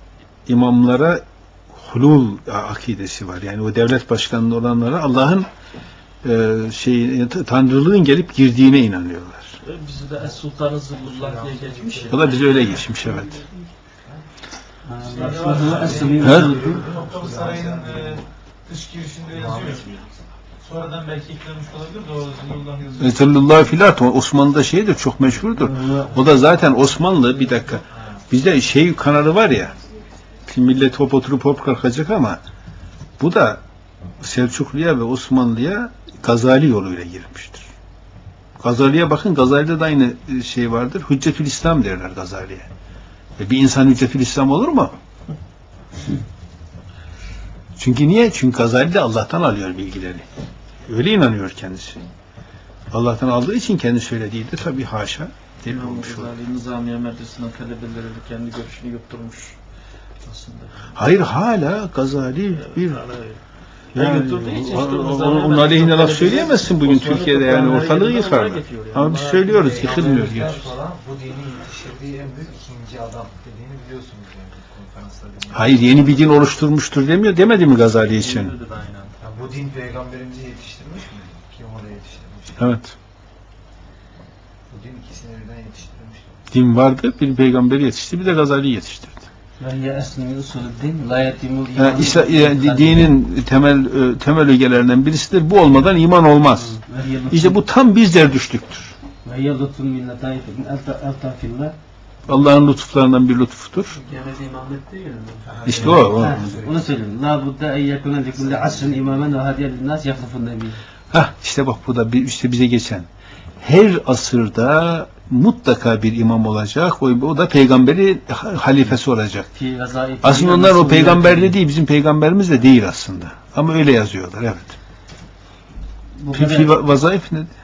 imamlara hulul akidesi var. Yani o devlet başkanlığı olanlara Allah'ın e, şey tanrılığın gelip girdiğine inanıyorlar. Bizde Es Sultanı Zıllullah diye geçmiş. O da bize öyle geçmiş evet. Sarayı'nın e, dış girişinde yazıyor. Sonradan belki eklenmiş olabilir de o yazıyor. Zillullah filat Osmanlı'da şeydir çok meşhurdur. O da zaten Osmanlı bir dakika. Bizde şey kanalı var ya. Şimdi millet hop oturup hop kalkacak ama bu da Selçuklu'ya ve Osmanlı'ya Gazali yoluyla girmiştir. Gazali'ye bakın Gazali'de de aynı şey vardır. Hüccetül İslam derler Gazali'ye. E bir insan Hüccetül İslam olur mu? Çünkü niye? Çünkü Gazali de Allah'tan alıyor bilgileri. Öyle inanıyor kendisi. Allah'tan aldığı için kendi söylediği de tabii haşa deli İmam olmuş olur. Nizamiye Medresesi'nden talebeleri kendi görüşünü yutturmuş aslında. Hayır hala Gazali bir Ya yani, için işte onun aleyhine laf söyleyemezsin bugün Türkiye'de yani ortalığı yani. Ama biz söylüyoruz yıkılmıyor geç. Sonra bu dini yetiştirdiği en büyük ikinci adam dediğini biliyorsunuz yani konferanslarda. Hayır yeni bir din oluşturmuştur demiyor demedi mi Gazali için? Bu din peygamberimizi yetiştirmiş mi? Kim oraya yetiştirmiş? Evet. Din ikisini birden yetiştirmiş. Din vardı bir peygamberi yetişti bir de Gazali yetiştirdi. Ve hiye esnemi usulüddin la yetimul Ha, iman. İsa, e, dinin temel e, temel ögelerinden birisidir. Bu olmadan iman olmaz. İşte bu tam elta- eltafillah. Allah'ın lütuflarından bir mi? İşte o. o. Onu söylüyorum. La budde en yekune likulli asrin imamen ve hadiyen linnas yaklufun nebi. Hah işte bak bu da bir- işte bize geçen. Her asırda mutlaka bir imam olacak. O, o da peygamberi ha- halifesi olacak. Aslında onlar o mesuliyeti. peygamber de değil, bizim peygamberimiz de değil aslında. Ama öyle yazıyorlar, evet. Bu Fi, fi vazaif ne?